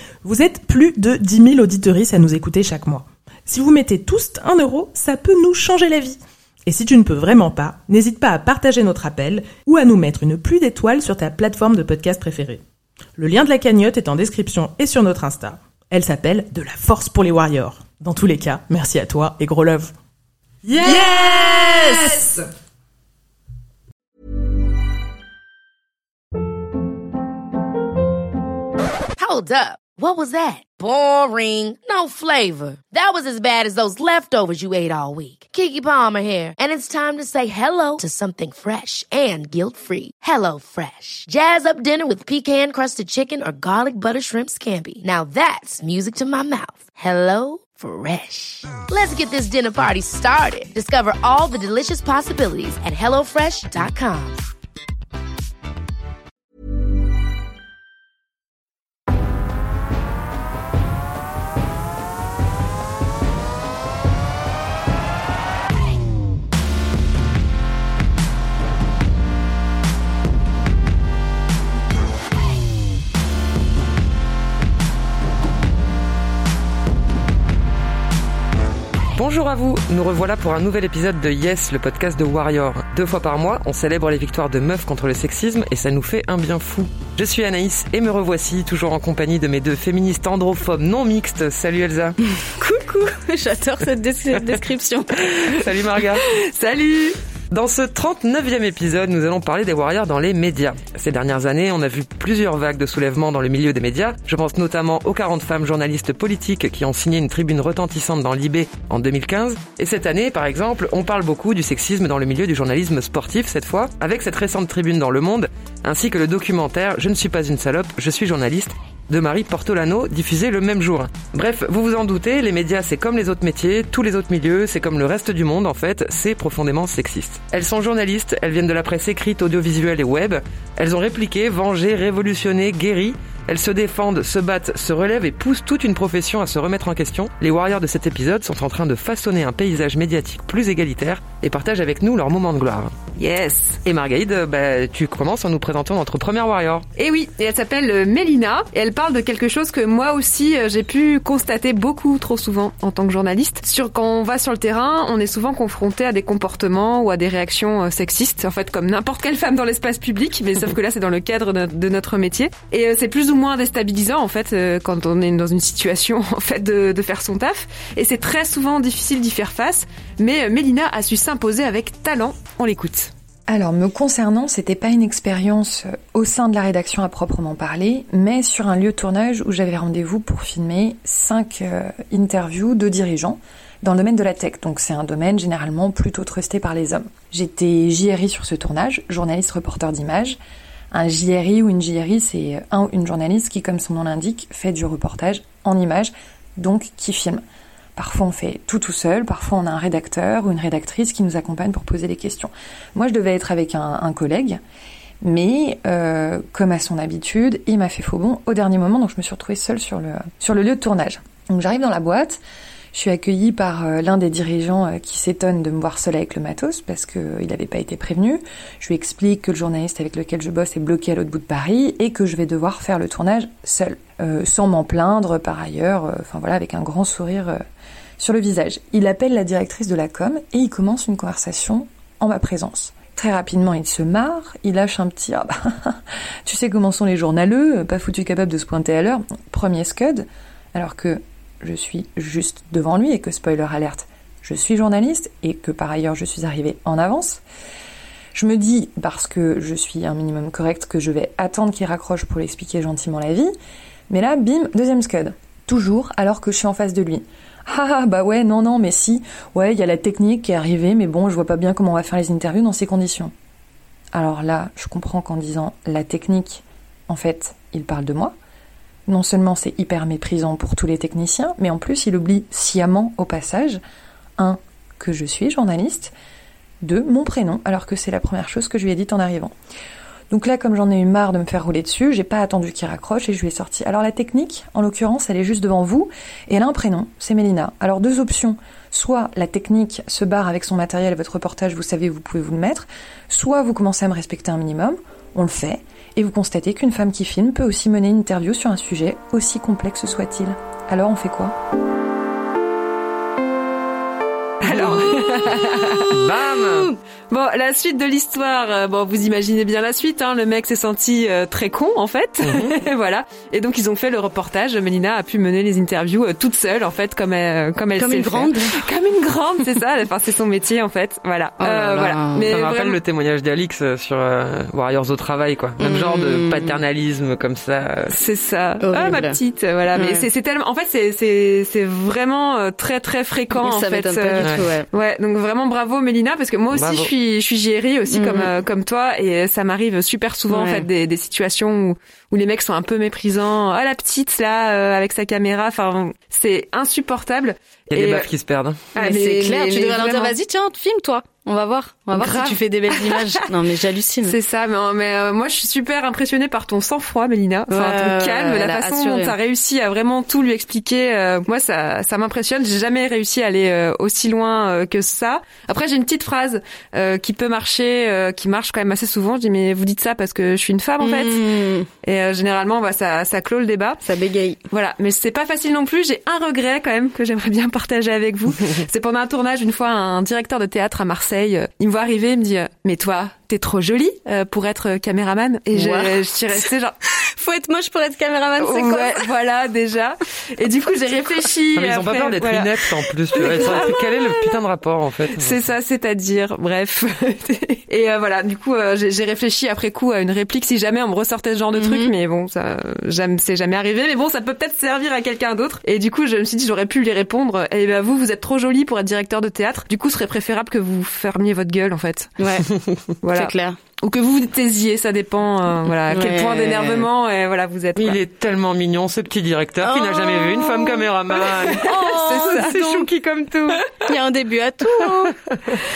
Vous êtes plus de 10 000 auditoristes à nous écouter chaque mois. Si vous mettez tous un euro, ça peut nous changer la vie. Et si tu ne peux vraiment pas, n'hésite pas à partager notre appel ou à nous mettre une pluie d'étoiles sur ta plateforme de podcast préférée. Le lien de la cagnotte est en description et sur notre Insta. Elle s'appelle De la force pour les warriors. Dans tous les cas, merci à toi et gros love. Yes! Hold up. What was that? Boring. No flavor. That was as bad as those leftovers you ate all week. Kiki Palmer here, and it's time to say hello to something fresh and guilt-free. Hello Fresh. Jazz up dinner with pecan-crusted chicken or garlic butter shrimp scampi. Now that's music to my mouth. Hello Fresh. Let's get this dinner party started. Discover all the delicious possibilities at hellofresh.com. Bonjour à vous, nous revoilà pour un nouvel épisode de Yes, le podcast de Warrior. Deux fois par mois, on célèbre les victoires de meufs contre le sexisme et ça nous fait un bien fou. Je suis Anaïs et me revoici toujours en compagnie de mes deux féministes androphobes non mixtes. Salut Elsa. Coucou, j'adore cette des- description. Salut Marga. Salut Dans ce 39e épisode, nous allons parler des warriors dans les médias. Ces dernières années, on a vu plusieurs vagues de soulèvement dans le milieu des médias. Je pense notamment aux 40 femmes journalistes politiques qui ont signé une tribune retentissante dans l'IB en 2015. Et cette année, par exemple, on parle beaucoup du sexisme dans le milieu du journalisme sportif cette fois, avec cette récente tribune dans Le Monde, ainsi que le documentaire Je ne suis pas une salope, je suis journaliste de Marie Portolano, diffusé le même jour. Bref, vous vous en doutez, les médias c'est comme les autres métiers, tous les autres milieux, c'est comme le reste du monde en fait, c'est profondément sexiste. Elles sont journalistes, elles viennent de la presse écrite, audiovisuelle et web, elles ont répliqué, vengé, révolutionné, guéri, elles se défendent, se battent, se relèvent et poussent toute une profession à se remettre en question. Les warriors de cet épisode sont en train de façonner un paysage médiatique plus égalitaire et partagent avec nous leurs moments de gloire. Yes Et Margaïde, euh, bah, tu commences en nous présentant notre première warrior. Et oui, et elle s'appelle euh, Mélina, et elle parle de quelque chose que moi aussi euh, j'ai pu constater beaucoup trop souvent en tant que journaliste. Sur quand on va sur le terrain, on est souvent confronté à des comportements ou à des réactions euh, sexistes, en fait comme n'importe quelle femme dans l'espace public, mais sauf que là c'est dans le cadre de, notre métier. Et euh, c'est plus ou moins déstabilisant en fait quand on est dans une situation en fait de, de faire son taf. Et c'est très souvent difficile d'y faire face, mais Mélina a su s'imposer avec talent. On l'écoute. Alors, me concernant, c'était pas une expérience euh, au sein de la rédaction à proprement parler, mais sur un lieu de tournage où j'avais rendez-vous pour filmer cinq euh, interviews de dirigeants dans le domaine de la tech. Donc, c'est un domaine généralement plutôt trusté par les hommes. J'étais JRI sur ce tournage, journaliste reporter d'image. Un JRI ou une JRI, c'est un ou une journaliste qui, comme son nom l'indique, fait du reportage en images, donc qui filme. Parfois on fait tout tout seul, parfois on a un rédacteur ou une rédactrice qui nous accompagne pour poser des questions. Moi je devais être avec un, collègue, mais euh, comme à son habitude, il m'a fait faux bon au dernier moment, donc je me suis retrouvée seule sur le, sur le lieu de tournage. Donc j'arrive dans la boîte, je suis accueillie par euh, l'un des dirigeants euh, qui s'étonne de me voir seule avec le matos parce qu'il n'avait pas été prévenu. Je lui explique que le journaliste avec lequel je bosse est bloqué à l'autre bout de Paris et que je vais devoir faire le tournage seule, sans m'en plaindre par ailleurs, enfin voilà, avec un grand sourire sur le visage. Il appelle la directrice de la com et il commence une conversation en ma présence. Très rapidement, il se marre, il lâche un petit ah bah, tu sais comment sont les journaleux, pas foutu capable de se pointer à l'heure. Premier scud, alors que je suis juste devant lui et que spoiler alerte, je suis journaliste et que par ailleurs je suis arrivée en avance. Je me dis, parce que je suis un minimum correct, que je vais attendre qu'il raccroche pour lui expliquer gentiment la vie. Mais là, bim, deuxième scud. Toujours alors que je suis en face de lui. Ah bah ouais, non, non, mais si. Ouais, il y a la technique qui est arrivée, mais bon, je vois pas bien comment on va faire les interviews dans ces conditions. Alors là, je comprends qu'en disant la technique, en fait, il parle de moi. Non seulement c'est hyper méprisant pour tous les techniciens, mais en plus il oublie sciemment au passage, un, que je suis journaliste, deux, mon prénom, alors que c'est la première chose que je lui ai dite en arrivant. Donc là, comme j'en ai eu marre de me faire rouler dessus, j'ai pas attendu qu'il raccroche et je lui ai sorti. Alors la technique, en l'occurrence, elle est juste devant vous et elle a un prénom, c'est Mélina. Alors deux options. Soit la technique se barre avec son matériel, votre reportage, vous savez, vous pouvez vous le mettre. Soit vous commencez à me respecter un minimum, on le fait, et vous constatez qu'une femme qui filme peut aussi mener une interview sur un sujet, aussi complexe soit-il. Alors on fait quoi? Alors, bam Bon, la suite de l'histoire, euh, bon, vous imaginez bien la suite. Hein, le mec s'est senti euh, très con en fait, Mhm. voilà. Et donc ils ont fait le reportage. Mélina a pu mener les interviews euh, toute seule en fait, comme elle, comme elle Comme sait une grande. faire. comme une grande, c'est ça. Enfin, c'est son métier en fait, voilà. Oh là Euh, là. voilà. Mais ça me rappelle vraiment- le témoignage d'Alix euh, sur euh, Warriors au travail, quoi. Même genre de Mm. paternalisme comme ça. euh. C'est ça. Horrible. Ah ma petite, voilà. Mais Ouais. c'est c'est tellement. En fait, c'est c'est c'est vraiment euh, très très fréquent ça en fait. pas euh, du tout, ouais. Ouais, donc vraiment bravo Mélina parce que moi aussi Bravo. je suis je suis JRI aussi Mhm. comme euh, comme toi et ça m'arrive super souvent en fait des, des situations où où les mecs sont un peu méprisants. Ah la petite là euh, avec sa caméra, enfin c'est insupportable. Il y a Et, des meufs qui se perdent. ah, mais mais- c'est clair, mais- tu devrais leur dire, vas-y, tiens, filme-toi. On va voir. On va voir Grave. si tu fais des belles images. non, mais j'hallucine. C'est ça, mais, mais euh, moi je suis super impressionnée par ton sang-froid, Mélina. Enfin, Ouais, ton calme, ouais, la façon assuré. dont t'as réussi à vraiment tout lui expliquer. euh, moi, ça, ça m'impressionne. J'ai jamais réussi à aller euh, aussi loin euh, que ça. Après, j'ai une petite phrase euh, qui peut marcher, euh, qui marche quand même assez souvent. Je dis mais vous dites ça parce que je suis une femme en fait. Mmh, Et euh, généralement, bah, ça, ça clôt le débat. ça bégaye. Voilà, mais c'est pas facile non plus. J'ai un regret quand même que j'aimerais bien partager avec vous. c'est pendant un tournage une fois, un directeur de théâtre à Marseille, il me voit arriver, me dit euh, "Mais toi, t'es trop jolie euh, pour être euh, caméraman." Et je, Wow. je suis restée genre Faut être moche pour être caméraman, c'est quoi ouais, voilà déjà. Et du coup, j'ai réfléchi. Ah, mais ils ont pas peur d'être voilà. ineptes en plus. Sont- Quel est le putain de rapport en fait C'est ça, c'est-à-dire, bref. et euh, voilà, du coup, euh, j'ai réfléchi après coup à une réplique si jamais on me ressortait ce genre de truc, Mhm. mais bon, ça, jamais, c'est jamais arrivé. Mais bon, ça peut peut-être servir à quelqu'un d'autre. Et du coup, je me suis dit, j'aurais pu lui répondre. Eh ben vous, vous êtes trop jolie pour être directeur de théâtre. Du coup, ce serait préférable que vous fermiez votre gueule, en fait. Ouais, Voilà. C'est clair. Ou que vous vous taisiez, ça dépend. euh, voilà, à quel point d'énervement, et voilà, vous êtes. Il est tellement mignon, ce petit directeur, qui n'a jamais vu une femme caméraman. Oh, c'est c'est chouki comme tout. Il y a un début à tout.